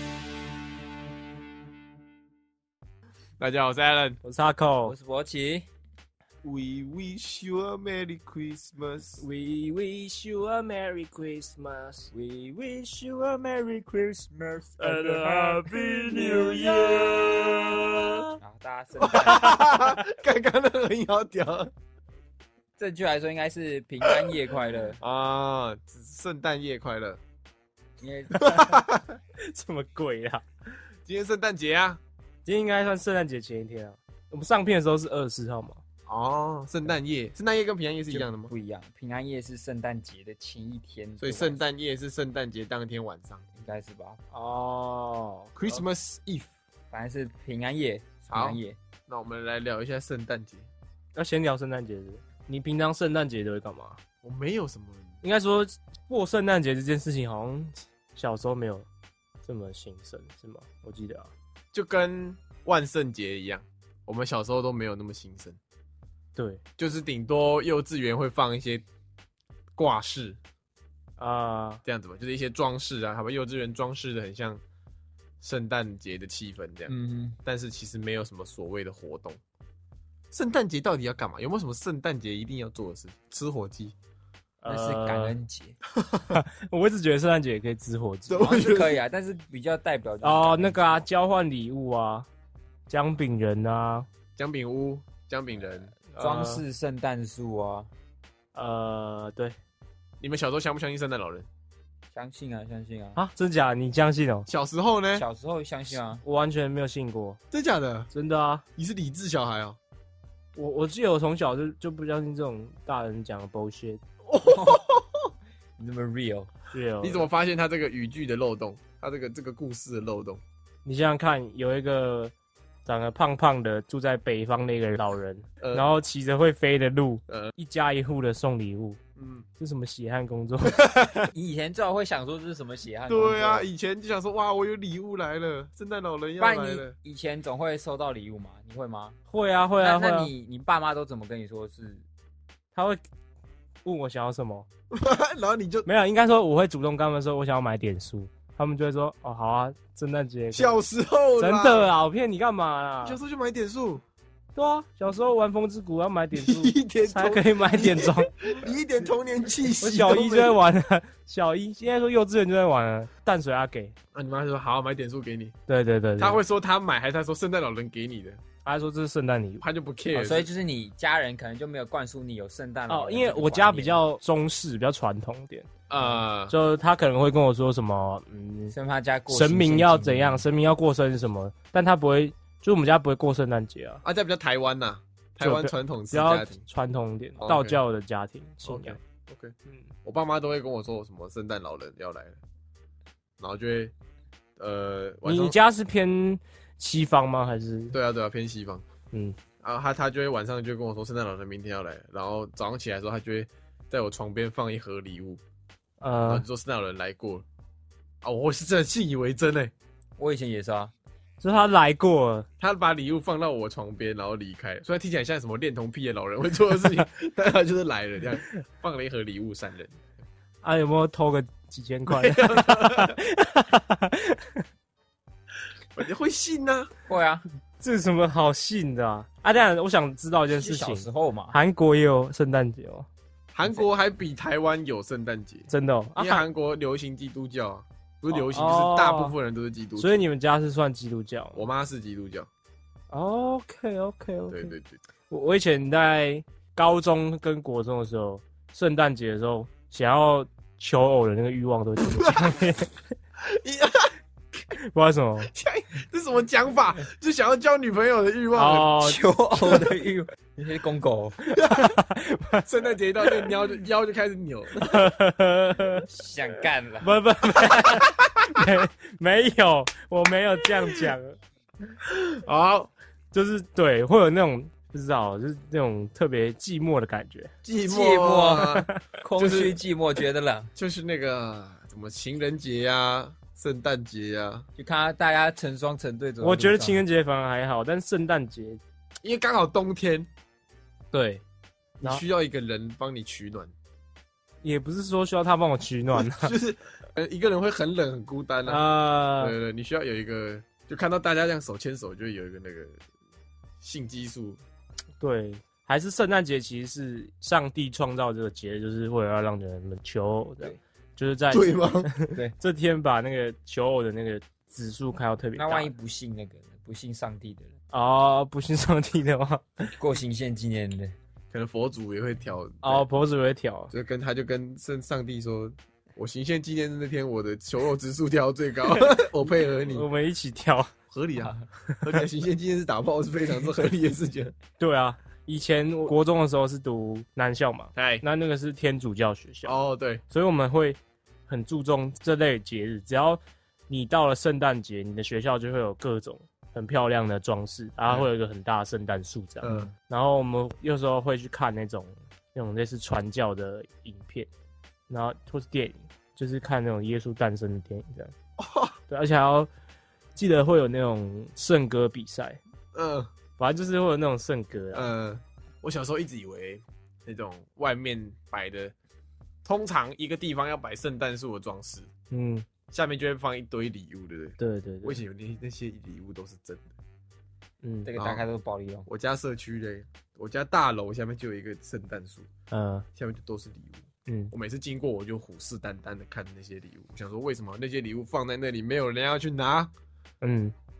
大家好，我是 Alan。我是阿我 o 是博奇， We wish you a merry Christmas。 We wish you a Merry Christmas. We wish you a Merry Christmas and a Happy New Year. 啊，大家圣诞 刚刚那个很好屌 正确来说应该是平安夜快乐，啊！圣诞夜快乐！因为什么鬼啊？今天圣诞节啊！今天应该算圣诞节前一天啊。我们上片的时候是二十四号嘛？哦，圣诞夜，圣诞夜跟平安夜是一样的吗？不一样，平安夜是圣诞节的前一天，所以圣诞夜是圣诞节当天晚上应该是吧，哦，Christmas Eve。反正是平安夜，平安夜那我们来聊一下圣诞节。要先聊圣诞节是不是你平常圣诞节都会干嘛？我没有什么，应该说过圣诞节这件事情，好像小时候没有这么兴盛，是吗？我记得啊，就跟万圣节一样，我们小时候都没有那么兴盛，对就是顶多幼稚园会放一些挂饰啊、这样子吧，就是一些装饰啊，好吧，幼稚园装饰的很像圣诞节的气氛这样，嗯，但是其实没有什么所谓的活动。圣诞节到底要干嘛？有没有什么圣诞节一定要做的事？吃火鸡？那是感恩节，呃我一直觉得圣诞节也可以吃火鸡对好像是可以啊，但是比较代表就是感恩哦，节那个啊，交换礼物啊，姜饼人啊，姜饼屋、姜饼人，呃装饰圣诞树啊，呃，对你们小时候相不相信圣诞老人？相信啊，相信啊，啊，真假？你相信哦？小时候呢？小时候相信啊，我完全没有信过，真假的？真的啊！你是理智小孩哦、我我记得我从小就就不相信这种大人讲的 bullshit。你这么 real，对哦，你怎么发现他这个语句的漏洞？他这个这个故事的漏洞？你想想看，有一个长得胖胖的住在北方那个老人，呃然后骑着会飞的鹿，呃一家一户的送礼物，嗯，这什么血汗 工作？你以前最好会想说这是什么血汗工作，对啊，以前就想说哇，我有礼物来了，圣诞老人要不然来了。你以前总会收到礼物嘛，你会吗？会啊会啊会那那啊！你你爸妈都怎么跟你说是？他会问我想要什么？ 然后你就没有，应该说我会主动跟他们说我想要买点数，他们就会说哦好啊，圣诞节小时候真啦的，啊，我骗你干嘛你啦小？时候就买点数，对啊，小时候玩风之谷要买点数你一 点嗯才童可以买 点装，你一点童年气息我都没有。小一就在玩了，小一现在说幼稚园就在玩了，淡水阿给。啊，你妈说好买点数给你，对对对对他会说他买还是他说圣诞老人给你的，他说这是圣诞礼物他就不哦 care。所以就是你家人可能就没有灌输你有圣诞老哦，人因为这个我家观念比较中式，比较传统一点，呃，就他可能会跟我说什么，嗯，生怕家过神明要怎样，新鲜神明要过生日什么，但他不会，就我们家不会过圣诞节啊，啊，这比较台湾呐，台湾传统比式较家庭。传统一点， OK 道教的家庭信仰。 OK，嗯，我爸妈都会跟我说什么圣诞老人要来了，然后就会呃，晚你上你家是偏西方吗？还是对啊对啊偏西方。嗯，然后他他就会晚上就跟我说圣诞老人明天要来，然后早上起来的时候他就会在我床边放一盒礼物，然后呃就，说圣诞老人来过了。啊，我是真的信以为真哎，情。我以前也是啊，就是他来过了，他把礼物放到我床边，然后离开。虽然听起来像什么恋童癖的老人会做的事情， 但他就是来了这样，放了一盒礼物闪人。啊，有没有偷个几千块？我就会信呐、会啊， 这有什么好信的啊？啊，当然，我想知道一件是事小时情，候嘛，韩国也有圣诞节哦，韩国还比台湾有圣诞节，真的哦因啊为，韩国流行基督教啊，不是流行，哦就是大部分人都是基督徒。韩所以你们家是算基督教？我妈是基督教， OK OK OK，对对对，我我以前在高中跟国中的时候，圣诞节的时候，想要求偶的那个欲望都挺强 烈，不知道为什么这什么讲法？就想要交女朋友的欲望， 哦，求偶的欲望，那些公狗圣诞节一到，这个腰就腰就开始扭。想干了。不不 不没没有，我没有这样讲，好，就是对，会有那种不知道，就是那种特别寂寞的感觉。寂寂寞寞啊，空虚寂寞，觉得冷， 就是那个怎么情人节啊、圣诞节啊，就看到大家成双成对走。啊我觉得情人节反而还好，但圣诞节因为刚好冬天，对，你然后需要一个人帮你取暖，也不是说需要他帮我取 暖啊就是 呃一个人会很冷很孤单啊。啊对，对对，你需要有一个，就看到大家这样手牵手，就会有一个那个性激素。对，还是圣诞节其实是上帝创造这个节日，就是为了要让人们求偶的对，就是在对吗？ 这天把那个求偶的那个指数开到特别大。那万一不信那个呢不信上帝的人，哦，不信上帝的 话，过行宪纪念的，可能佛祖也会调哦，，脖子会挑。就跟他就跟圣上帝说，我行宪纪念日那天，我的求偶指数调到最高， 我配合你，我们一起跳。合理啊。 而且行宪纪念日打炮是非常之合理的事情。 对啊，以前我国中的时候是读男校嘛，哎，那那个是天主教学校，哦对，所以我们会很注重这类节日。只要你到了圣诞节，你的学校就会有各种很漂亮的装饰，然后会有一个很大的圣诞树这样。嗯，然后我们有时候会去看那种那种类似传教的影片，然后或是电影，就是看那种耶稣诞生的电影这样。哦对，而且还要记得会有那种圣歌比赛，嗯反正就是会有那种圣歌啊。嗯，我小时候一直以为那种外面摆的，通常一个地方要摆圣诞树的装饰，嗯，下面就会放一堆礼物，对不对？对对我对以，前有那那些礼物都是真的。嗯这个大概都是暴力哦用。我家社区嘞，我家大楼下面就有一个圣诞树，呃下面就都是礼物。嗯我每次经过，我就虎视眈眈的看那些礼物，我想说为什么那些礼物放在那里没有人要去拿？嗯，